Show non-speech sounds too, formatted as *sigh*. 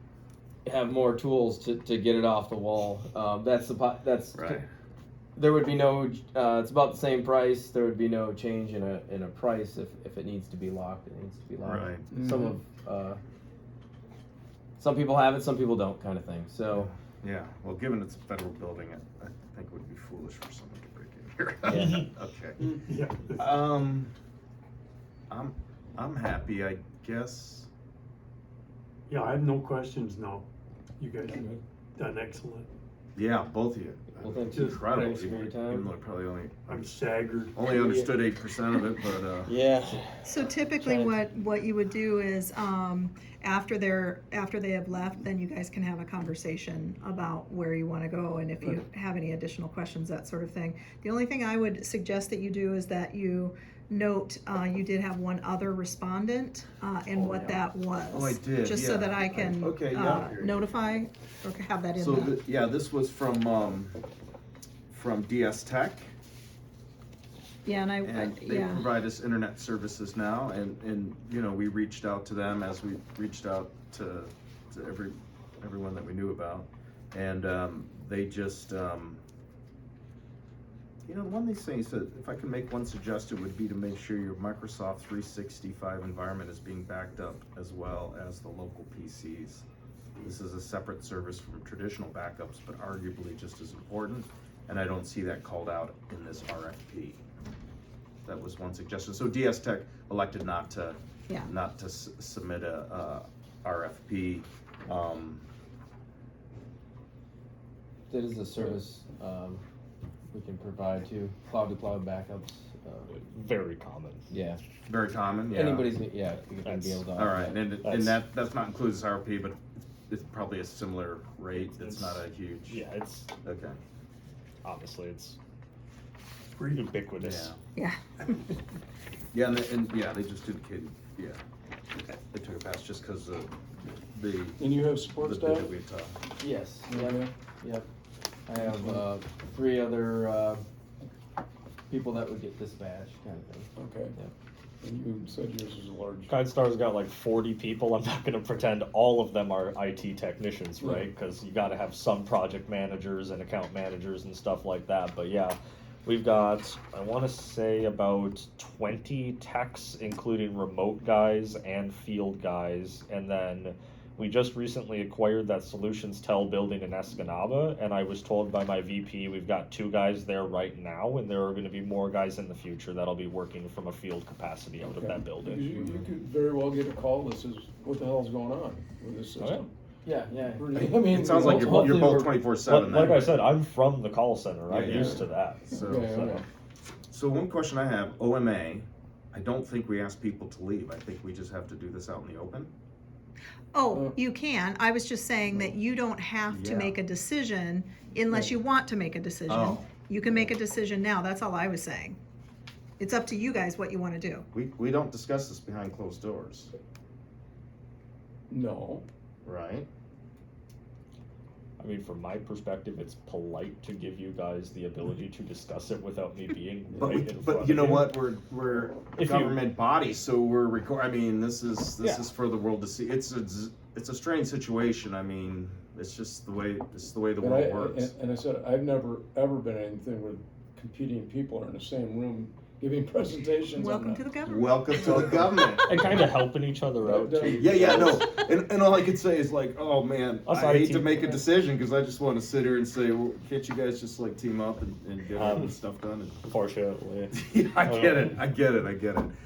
have more tools to, to get it off the wall. Um, that's the po- that's Right. there would be no. Uh, it's about the same price. There would be no change in a in a price if, if it needs to be locked. It needs to be locked. Right. Some of uh, some people have it, some people don't, kind of thing. So Yeah, well, given it's a federal building, I, I think it would be foolish for someone to break in here. Yeah. *laughs* Okay. Yeah. Um, I'm, I'm happy, I guess. Yeah, I have no questions now. You guys have done excellent. Yeah, both of you. well, thank you. Just Incredible. Thanks for your Even time. though I probably only, I'm staggered. only understood eight percent of it, *laughs* but, uh, Yeah. So typically Try to- what, what you would do is, um, after they're, after they have left, then you guys can have a conversation about where you wanna go and if you have any additional questions, that sort of thing. The only thing I would suggest that you do is that you note, uh, you did have one other respondent, uh, and what that was. Oh, I did, Just yeah. so that I can, Okay, yeah. uh, notify or have that in so, the, th- yeah, this was from, um, from DS Tech. yeah, and I, I- And they yeah. provide us internet services now, and, and, you know, we reached out to them as we reached out to, to every, everyone that we knew about. And, um, they just, um, you know, one of these things that, if I can make one suggestion, would be to make sure your Microsoft three sixty-five environment is being backed up as well as the local PCs. This is a separate service from traditional backups, but arguably just as important, and I don't see that called out in this RFP. That was one suggestion. So DS Tech elected not to, Yeah. not to s- submit a, uh, RFP. Um, That is a service um, we can provide to cloud to cloud backups. Uh, very common. yeah. very common, yeah. Anybody's yeah, you can be That's- able to. All right, and, and That's- that, that's not included as RP, but it's probably a similar rate, it's It's- not a huge. Yeah, it's Okay. obviously it's pretty ubiquitous. Yeah, *laughs* Yeah, and, they- and, yeah, they just indicated, yeah. They took a pass just because of the, And you have the support bid staff? that we had talked. Yes. Yep. Yep. I have uh, three other uh, people that would get dispatched, kind of thing. Okay. And you said yours is a large. GuideStar's got like 40 people. I'm not going to pretend all of them are IT technicians, Yeah. right? Because you got to have some project managers and account managers and stuff like that. But yeah, we've got, I want to say about 20 techs, including remote guys and field guys. And then we just recently acquired that Solutions Tell building in Escanaba. And I was told by my VP we've got two guys there right now, and there are going to be more guys in the future that'll be working from a field capacity out of Okay. that building. You, you could very well get a call that says, what the hell's going on with this Oh, yeah. system? Yeah. *laughs* Yeah. Really, I mean. It sounds like you're, you're hopefully both we're- twenty-four Like, seven like I said, I'm from the call center. I'm Yeah, yeah. used to that. So- Yeah, yeah, yeah. So one question I have, OMA, I don't think we ask people to leave, I think we just have to do this out in the open. Oh, Uh, you can. I was just saying that you don't have to Yeah. make a decision unless Right. you want to make a decision. Oh. You can make a decision now. That's all I was saying. It's up to you guys what you want to do. We, we don't discuss this behind closed doors, No, right? I mean, from my perspective, it's polite to give you guys the ability to discuss it without *laughs* me being But, right we, in front but of you know what, we're, we're a If you- government body, so we're record, I mean, this is, this Yeah. is for the world to see, it's a, z- it's a strange situation, I mean, it's just the way, it's the way the but I, world works. and, and I said, I've never, ever been in anything where competing people are in the same room giving *laughs* presentations on Welcome that. to the government. Welcome to the government. *laughs* And kind of helping each other out too. Yeah, yeah, no, and, and all I could say is like, oh man, Us I hate IT. to make a decision because I just want to sit here and say, well, can't you guys just like team up and, and get all this stuff done? *laughs* Unfortunately, And, I get it, I get it, I get it.